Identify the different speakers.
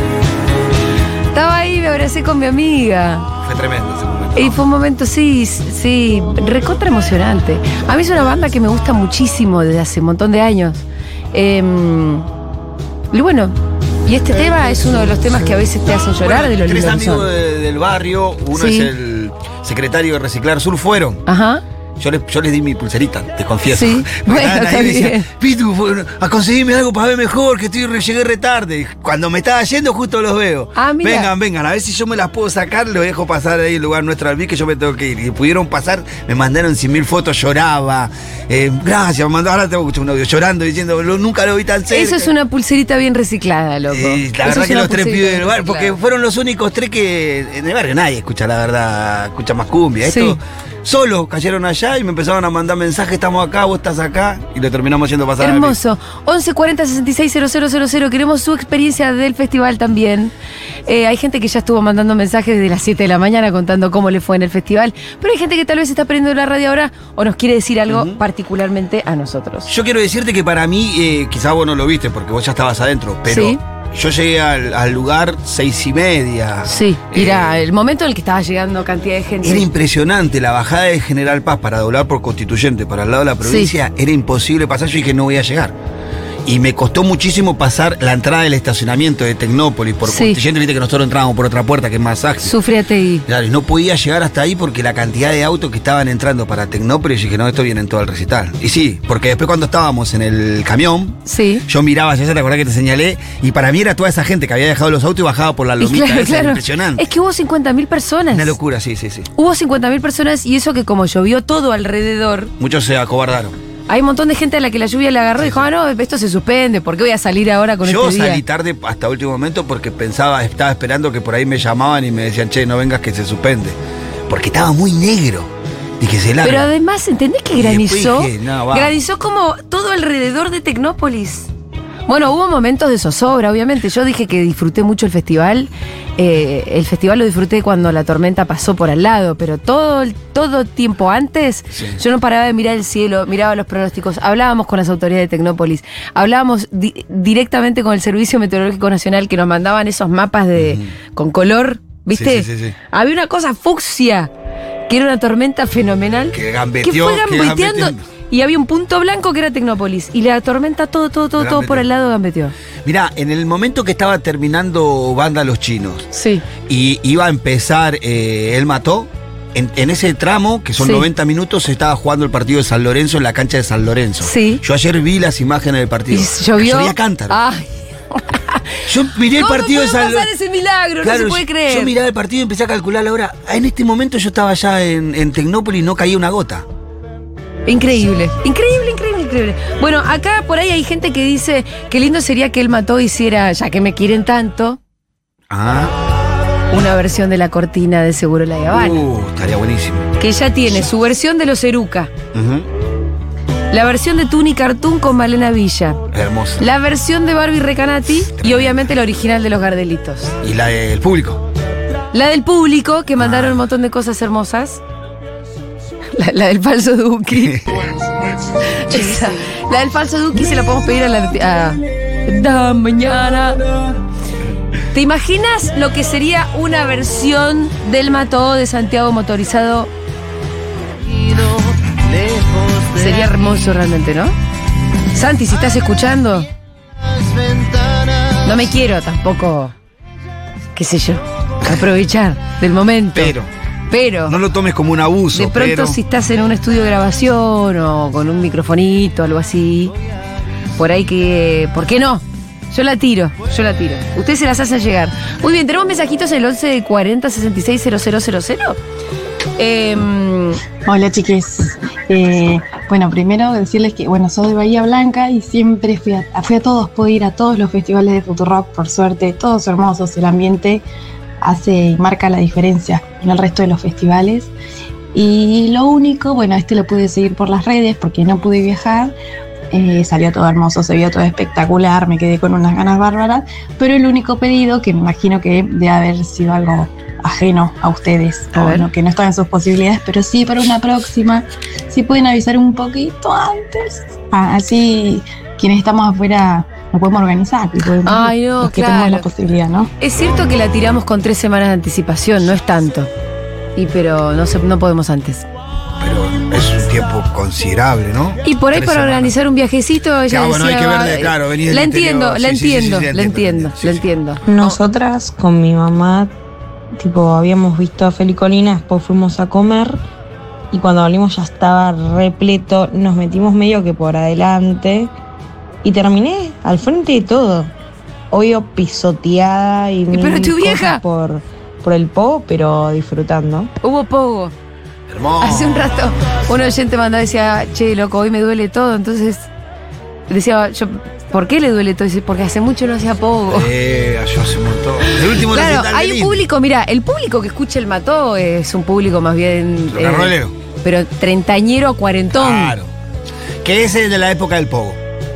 Speaker 1: estaba ahí, me abracé con mi amiga.
Speaker 2: Fue tremendo ese momento.
Speaker 1: Y fue un momento, sí, sí, recontra emocionante. A mí es una banda que me gusta muchísimo desde hace un montón de años. Eh, y bueno, y este tema es uno de los temas que a veces te hacen llorar
Speaker 2: Bueno,
Speaker 1: de lo
Speaker 2: Tres
Speaker 1: lindo que
Speaker 2: amigos
Speaker 1: son.
Speaker 2: de- del barrio, uno
Speaker 1: Sí.
Speaker 2: es el secretario de Reciclar Sur, fueron.
Speaker 1: Ajá.
Speaker 2: Yo les, yo les di mi pulserita, te confieso.
Speaker 1: Sí,
Speaker 2: Me
Speaker 1: bueno,
Speaker 2: estaban
Speaker 1: está
Speaker 2: ahí y me
Speaker 1: bien.
Speaker 2: decían, Pitu, bueno, a conseguirme algo para ver mejor, que estoy re- llegué re tarde. Cuando me estaba yendo, justo los veo.
Speaker 1: Ah, mira.
Speaker 2: vengan, vengan, a ver si yo me las puedo sacar, lo dejo pasar ahí el lugar nuestro al que yo me tengo que ir. Y pudieron pasar, me mandaron 100.000 mil fotos, lloraba. Eh, gracias, me mandó, ahora tengo que escuchar un audio llorando, diciendo, "Lo- nunca lo vi tan cerca.
Speaker 1: Eso es una pulserita bien reciclada, loco.
Speaker 2: Y la
Speaker 1: Eso
Speaker 2: verdad
Speaker 1: es
Speaker 2: que
Speaker 1: una
Speaker 2: los tres
Speaker 1: pulserita
Speaker 2: pibes del barrio,
Speaker 1: reciclada.
Speaker 2: porque fueron los únicos tres que en el barrio nadie escucha, la verdad, escucha más cumbia.
Speaker 1: Sí.
Speaker 2: Esto, solo cayeron allá y me empezaron a mandar mensajes, estamos acá, vos estás acá, y lo terminamos yendo pasar. a la
Speaker 1: Hermoso. 1140 000 Queremos su experiencia del festival también. Eh, hay gente que ya estuvo mandando mensajes desde las 7 de la mañana contando cómo le fue en el festival. Pero hay gente que tal vez está prendiendo la radio ahora o nos quiere decir algo particularmente a nosotros.
Speaker 2: Yo quiero decirte que para mí, eh, quizá vos no lo viste porque vos ya estabas adentro, pero
Speaker 1: Sí.
Speaker 2: yo llegué al, al lugar seis y media.
Speaker 1: Sí, mira,
Speaker 2: Eh,
Speaker 1: el momento en el que estaba llegando cantidad de gente.
Speaker 2: Era impresionante la bajada de General Paz para doblar por Constituyente para el lado de la provincia. Era imposible pasar. Yo dije, no voy a llegar. Y me costó muchísimo pasar la entrada del estacionamiento de Tecnópolis por
Speaker 1: Sí.
Speaker 2: Constituyente. Viste que nosotros entrábamos por otra puerta que es más ágil.
Speaker 1: Sufriate y.
Speaker 2: Claro, y no podía llegar hasta ahí porque la cantidad de autos que estaban entrando para Tecnópolis, yo dije, no, esto viene en todo el recital. Y sí, porque después cuando estábamos en el camión,
Speaker 1: Sí.
Speaker 2: yo miraba hacia allá, ¿te acordás que te señalé? Y para mí era toda esa gente que había dejado los autos y bajaba por la
Speaker 1: Y
Speaker 2: lomita.
Speaker 1: claro,
Speaker 2: esa,
Speaker 1: claro.
Speaker 2: Impresionante.
Speaker 1: Es que hubo 50.000 personas.
Speaker 2: Una locura, sí, sí, sí.
Speaker 1: Hubo 50.000 personas y eso que como llovió todo alrededor.
Speaker 2: Muchos se acobardaron.
Speaker 1: Hay un montón de gente a la que la lluvia le agarró y dijo, ah, no, esto se suspende, ¿por qué voy a salir ahora con
Speaker 2: Yo
Speaker 1: este
Speaker 2: salí
Speaker 1: día?
Speaker 2: tarde hasta último momento porque pensaba, estaba esperando que por ahí me llamaban y me decían, che, no vengas que se suspende. Porque estaba muy negro. Dije, se larga.
Speaker 1: Pero además, ¿entendés que
Speaker 2: Y después
Speaker 1: granizó?
Speaker 2: dije, no, va.
Speaker 1: granizó como todo alrededor de Tecnópolis. Bueno, hubo momentos de zozobra, obviamente. Yo dije que disfruté mucho el festival. Eh, el festival lo disfruté cuando la tormenta pasó por al lado, pero todo el todo tiempo antes
Speaker 2: Sí.
Speaker 1: yo no paraba de mirar el cielo, miraba los pronósticos, hablábamos con las autoridades de Tecnópolis, hablábamos di- directamente con el Servicio Meteorológico Nacional que nos mandaban esos mapas de con color, ¿viste?
Speaker 2: Sí, sí, sí, sí.
Speaker 1: Había una cosa fucsia, que era una tormenta fenomenal.
Speaker 2: Que gambeteó,
Speaker 1: que fue
Speaker 2: que
Speaker 1: gambeteando.
Speaker 2: gambeteando.
Speaker 1: Y había un punto blanco que era Tecnópolis. Y la tormenta todo, todo, todo, todo
Speaker 2: Gambeteó.
Speaker 1: por el lado gambeteó.
Speaker 2: Mirá, en el momento que estaba terminando Banda Los Chinos
Speaker 1: Sí.
Speaker 2: y iba a empezar eh, Él Mató, en, en ese tramo, que son
Speaker 1: Sí.
Speaker 2: 90 minutos, se estaba jugando el partido de San Lorenzo en la cancha de San Lorenzo.
Speaker 1: Sí.
Speaker 2: Yo ayer vi las imágenes del
Speaker 1: Y
Speaker 2: partido.
Speaker 1: llovió.
Speaker 2: Llovía cántaro.
Speaker 1: Ay,
Speaker 2: Yo miré el
Speaker 1: ¿Cómo
Speaker 2: partido de
Speaker 1: puede
Speaker 2: San Lo-
Speaker 1: pasar ese milagro? No se puede
Speaker 2: yo-
Speaker 1: creer.
Speaker 2: Yo miraba el partido y empecé a calcular la hora. Ah, En este momento yo estaba allá en, en Tecnópolis y no caía una gota.
Speaker 1: Increíble, increíble, increíble, increíble. Bueno, acá por ahí hay gente que dice que lindo sería que él mató hiciera, ya que me quieren tanto,
Speaker 2: Ah,
Speaker 1: una versión de la cortina de Seguro La Habana.
Speaker 2: uh, estaría buenísimo.
Speaker 1: Que ya tiene su versión de los Eruca,
Speaker 2: Ujú.
Speaker 1: la versión de Tuni Cartoon con Malena Villa,
Speaker 2: Hermoso.
Speaker 1: la versión de Barbie Recanati y obviamente la original de los Gardelitos.
Speaker 2: Y la del público.
Speaker 1: La del público, que mandaron un montón de cosas hermosas. La, la del falso Duki. Esa. La del falso Duki se la podemos pedir a la. a- da mañana. ¿Te imaginas lo que sería una versión del mató de Santiago motorizado? Sería hermoso realmente, ¿no? Santi, si estás escuchando. No me quiero tampoco. qué sé yo. Aprovechar del momento.
Speaker 2: Pero.
Speaker 1: Pero.
Speaker 2: No lo tomes como un abuso.
Speaker 1: De pronto
Speaker 2: pero-
Speaker 1: si estás en un estudio de grabación o con un microfonito, algo así, por ahí que... ¿Por qué no? Yo la tiro, yo la tiro. Ustedes se las hacen llegar. Muy bien, tenemos mensajitos en el 11 40 66 000. Em,
Speaker 3: Hola chiques. Eh, bueno, primero decirles que bueno, soy de Bahía Blanca y siempre fui a, fui a todos, pude ir a todos los festivales de Futurock, por suerte, todos hermosos, el ambiente hace y marca la diferencia en el resto de los festivales. Y lo único, bueno, este lo pude seguir por las redes porque no pude viajar. Eh, salió todo hermoso, se vio todo espectacular, me quedé con unas ganas bárbaras, pero el único pedido, que me imagino que debe haber sido algo ajeno a ustedes,
Speaker 1: A
Speaker 3: o
Speaker 1: ver.
Speaker 3: no- que no estaba en sus posibilidades, pero sí para una próxima, si pueden avisar un poquito antes, a- así quienes estamos afuera lo podemos organizar y podemos
Speaker 1: Ay, no,
Speaker 3: los que tengamos la
Speaker 1: claro.
Speaker 3: posibilidad, ¿no?
Speaker 1: es cierto que la tiramos con tres semanas de anticipación, no es tanto. Y pero no, se- no podemos antes.
Speaker 2: Pero es un tiempo considerable, ¿no?
Speaker 1: Y por ahí
Speaker 2: Tres
Speaker 1: para
Speaker 2: semanas.
Speaker 1: organizar un viajecito, ella
Speaker 2: Claro, bueno, hay
Speaker 1: decía,
Speaker 2: que ver
Speaker 1: va-
Speaker 2: de- claro, venir del
Speaker 1: la entiendo,
Speaker 2: interior.
Speaker 1: la
Speaker 2: Sí, sí, sí, sí,
Speaker 1: entiendo,
Speaker 2: sí,
Speaker 1: la entiendo,
Speaker 2: Sí,
Speaker 1: la
Speaker 2: sí.
Speaker 1: entiendo.
Speaker 4: Nosotras con mi mamá, tipo, habíamos visto a Felicolina, después fuimos a comer y cuando volvimos ya estaba repleto, nos metimos medio que por adelante y terminé al frente de todo. Obvio pisoteada y mil
Speaker 1: pero tu
Speaker 4: cosas
Speaker 1: vieja.
Speaker 4: por por el po, pero disfrutando.
Speaker 1: Hubo pogo.
Speaker 2: Hermoso.
Speaker 1: Hace un rato un oyente mandó decía, che, loco, hoy me duele todo. Entonces decía, yo, ¿por qué le duele todo? Dice, porque hace mucho no hacía poco.
Speaker 2: Eh, yo hace un montón. El último
Speaker 1: Claro,
Speaker 2: recital de
Speaker 1: hay un
Speaker 2: Lin.
Speaker 1: público, mira, el público que escucha el mató es un público más bien. eh,
Speaker 2: Rock and rollero.
Speaker 1: pero treintañero a cuarentón. Claro,
Speaker 2: Claro. Que ese es de la época del pogo.